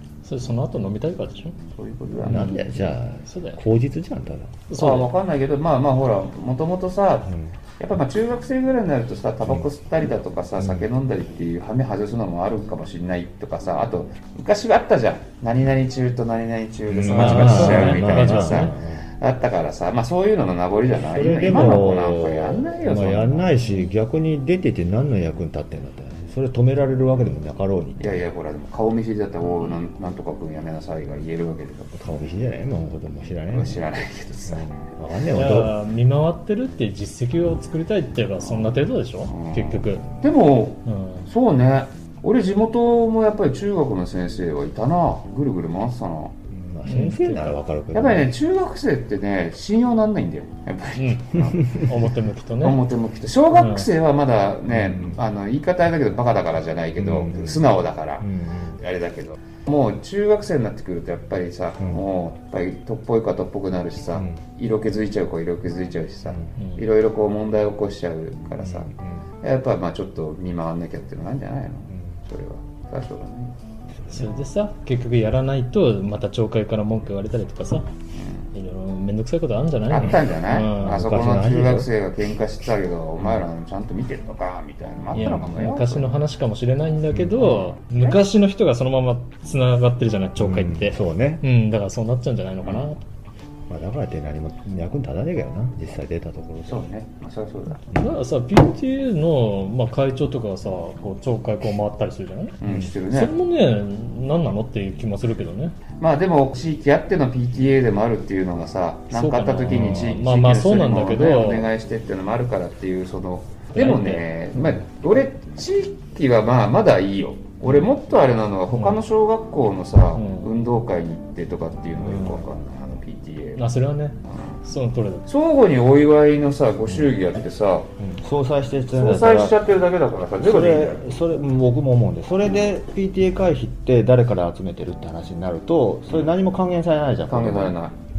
それ、その後飲みたいからでしょそういうことだなんでじゃそうだよあ口実じゃんたださあそうだ分よ。かんないけどまあまあほらもともとさ、んやっぱまあ中学生ぐらいになるとさタバコ吸ったりだとかさ、酒飲んだりっていうハメ外すのもあるかもしれないとかさあと昔はあったじゃん何々中と何々中でさうんバチバチしちゃうみたいまあまあなまあさまあったからさまあそういうのの名残じゃなそいれで今のも子なんかやんないよまあ、そんやんないいし逆に出てて何の役に立ってんだって話それ止められるわけでもなかろうにいやいやほらでも顔見知りだったら「おおなんなんとか君やめなさい」が言えるわけでしょ顔見知りじゃないもうことも知らないもん知らないけどさ、わかんねえじわゃどあ見回ってるっていう実績を作りたいって言えばそんな程度でしょ、うん結局、でも うん、そうね俺地元もやっぱり中学の先生はいたなぐるぐる回ってたなうまあ、先生ならわかるけどやっぱりね中学生ってね信用なんないんだよやっぱりうん、表向きとね、表向きと小学生はまだね、うんあの言い方あれだけどバカだからじゃないけど、うん素直だからう、んあれだけどもう中学生になってくるとやっぱりさ、うんもうやっぱりとっぽいかとっぽくなるしさ、うん色気づいちゃう子は色気づいちゃうしさ、うんいろいろこう問題起こしちゃうからさ、うんうんやっぱまあちょっと見回んなきゃっていうのがあるんじゃないのそれはそれはしょうがないそれでさ結局やらないとまた町会から文句言われたりとかさいろいろ面倒くさいことあるんじゃないのあったんじゃない、うんあそこの中学生が喧嘩してたけど、お前らちゃんと見てるのかみたいなのもあっいたやのかもよ昔の話かもしれないんだけど、昔の人がそのままつながってるじゃない町会って、うんそうね、うんだからそうなっちゃうんじゃないのかな、まあ、だからって何も役に立たねえけどな実際出たところでそうね、まあ、そりゃそうだだからさ PTA の、まあ、会長とかがさこう町会こう回ったりするじゃない、うんしてるそれねもね何なのっていう気もするけどねまあでも地域あっての PTA でもあるっていうのがさ何かあった時に地そうか域なまあまあ地域その人にもねうなんだけどお願いしてっていうのもあるからっていうその偉でいねもね、まあ、俺地域はまあまだいいよ俺もっとあれなのは他の小学校のさ、うん運動会に行ってとかっていうのがよくわかんない、あの PTA あそれはねその通りだ相互にお祝いのさご祝儀やってさ、総裁してちゃ相殺しちゃってるだけだからさゼロそでいいんだれよそれうん僕も思うんでそれで PTA 会費って誰から集めてるって話になるとそれ何も還元されないじゃん考えられない